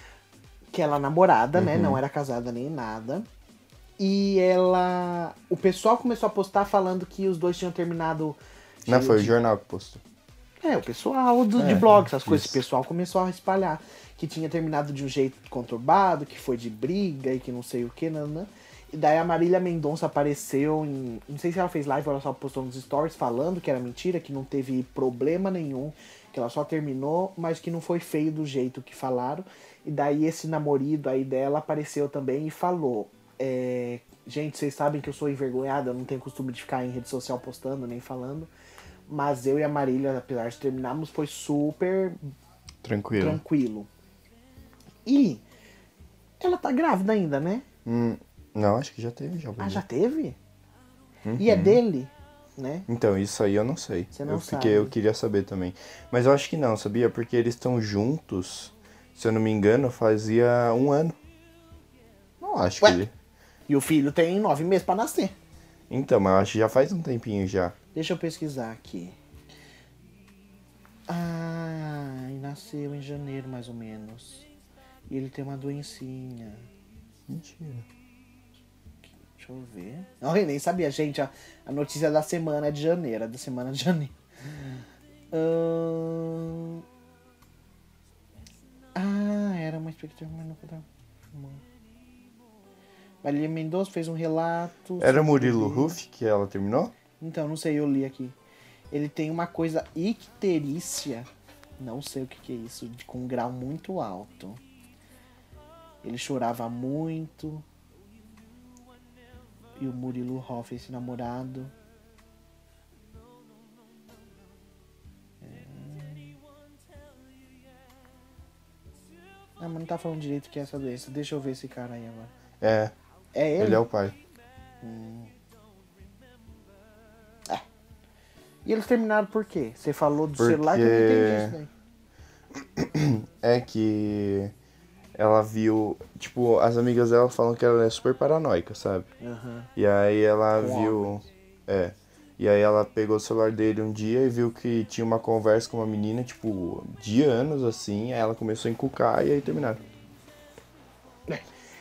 que ela é namorada, né? Uhum. Não era casada nem nada. E ela. O pessoal começou a postar falando que os dois tinham terminado. Não, cheio foi o de- jornal que postou. é, o pessoal do, de É, blog, essas coisas, o isso. pessoal começou a espalhar. Que tinha terminado de um jeito conturbado, que foi de briga e que não sei o que, nanã. E daí a Marília Mendonça apareceu em. Não sei se ela fez live ou ela só postou nos stories falando que era mentira, que não teve problema nenhum, que ela só terminou, mas que não foi feio do jeito que falaram. E daí esse namorado aí dela apareceu também e falou: é, Gente, vocês sabem que eu sou envergonhada, eu não tenho costume de ficar em rede social postando nem falando. Mas eu e a Marília, apesar de terminarmos, foi super Tranquilo. tranquilo. E ela tá grávida ainda, né? Hum, não, acho que já teve já. o Ah, bebê. já teve? E é dele, né? Então, isso aí eu não sei. Você não eu fiquei, sabe. eu queria saber também. Mas eu acho que não, sabia? Porque eles estão juntos, se eu não me engano, fazia um ano. Não acho Ué? que ele. E o filho tem nove meses pra nascer. Então, mas eu acho que já faz um tempinho já. Deixa eu pesquisar aqui. Ah, nasceu em janeiro, mais ou menos. E ele tem uma doencinha. Mentira. Deixa eu ver. Não, eu nem sabia, gente. A, a notícia da semana é de janeiro. É da semana de janeiro. Ahn. Ah, era uma expectativa, mas não confirmou. Marília Mendonça fez um relato. Era sobre- Murilo Ruff que ela terminou? Então, não sei, eu li aqui. Ele tem uma coisa icterícia. Não sei o que, que é isso. de- Com um grau muito alto. Ele chorava muito. E o Murilo Hoff, esse namorado. É. Ah, mas não tá falando direito o que é essa doença. Deixa eu ver esse cara aí agora. É, É ele? ele é o pai. E eles terminaram por quê? Você falou do Porque- celular que eu não entendi isso daí. É que ela viu. Tipo, as amigas dela falam que ela é super paranoica, sabe? Aham. E aí ela Com viu. É. E aí ela pegou o celular dele um dia e viu que tinha uma conversa com uma menina, tipo, de anos assim. Aí ela começou a encucar e aí terminaram.